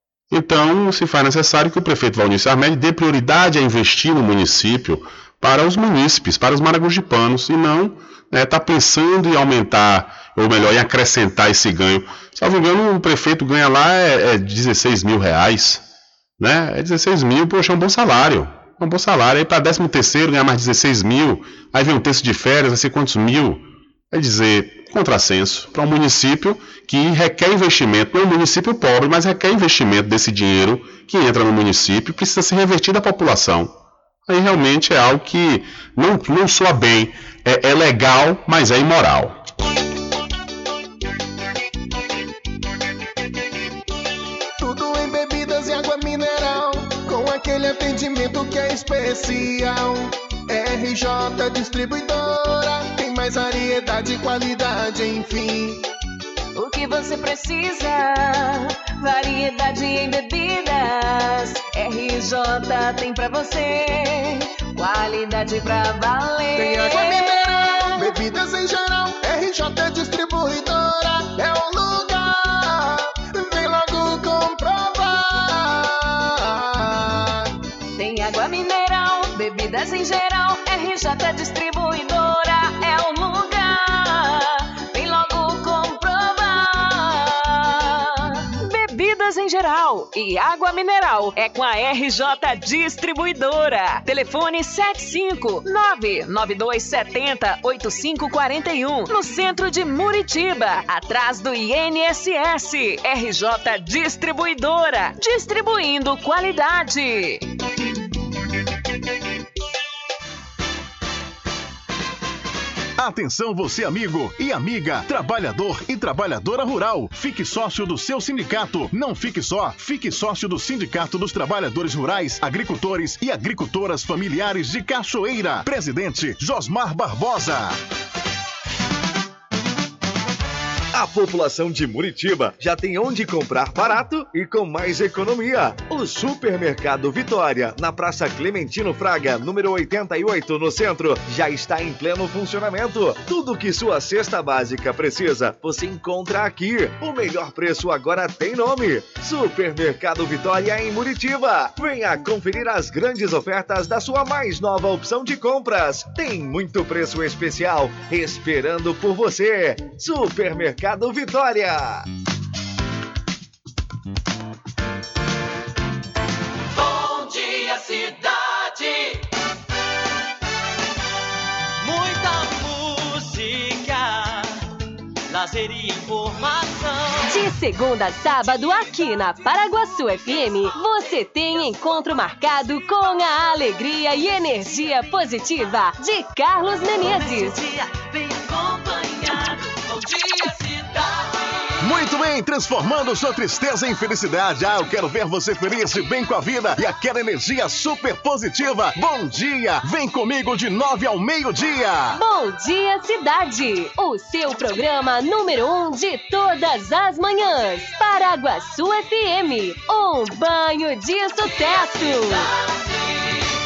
Então, se faz necessário que o prefeito Valnício Armelli dê prioridade a investir no município para os munícipes, para os maragogipanos, e não está né, tá pensando em aumentar, ou melhor, em acrescentar esse ganho. Salvo engano, o prefeito ganha lá é, é 16 mil reais, né? É 16 mil, poxa, é um bom salário. É um bom salário. Aí para 13 terceiro ganhar mais 16 mil, aí vem um terço de férias, vai ser quantos mil? Quer dizer, contrassenso para um município que requer investimento, não é um município pobre, mas requer investimento desse dinheiro que entra no município precisa ser revertido à população. Aí realmente é algo que não, não soa bem, é, é legal, mas é imoral. Tudo em bebidas e água mineral, com aquele atendimento que é especial. RJ Distribuidora, tem mais variedade e qualidade, enfim. Que você precisa? Variedade em bebidas. RJ tem pra você. Qualidade pra valer. Tem água mineral, bebidas em geral. RJ Distribuidora é o lugar. Vem logo comprovar. Tem água mineral, bebidas em geral. RJ Distribuidora geral e água mineral é com a RJ Distribuidora. Telefone 75992708541 no centro de Muritiba, atrás do INSS. RJ Distribuidora, distribuindo qualidade. Atenção você amigo e amiga, trabalhador e trabalhadora rural. Fique sócio do seu sindicato. Não fique só, fique sócio do Sindicato dos Trabalhadores Rurais, Agricultores e Agricultoras Familiares de Cachoeira. Presidente Josmar Barbosa. A população de Muritiba já tem onde comprar barato e com mais economia. O Supermercado Vitória, na Praça Clementino Fraga, número 88, no centro, já está em pleno funcionamento. Tudo que sua cesta básica precisa, você encontra aqui. O melhor preço agora tem nome: Supermercado Vitória em Muritiba. Venha conferir as grandes ofertas da sua mais nova opção de compras. Tem muito preço especial esperando por você. Supermercado Vitória. Bom dia, cidade. Muita música, lazer e informação. De segunda a sábado, aqui na Paraguaçu FM, você tem encontro marcado com a alegria e energia positiva de Carlos Menezes. Muito bem, transformando sua tristeza em felicidade. Ah, eu quero ver você feliz e bem com a vida e aquela energia super positiva. Bom dia! Vem comigo de nove ao meio-dia. Bom dia, cidade! O seu programa número um de todas as manhãs. Paraguaçu FM, um banho de sucesso.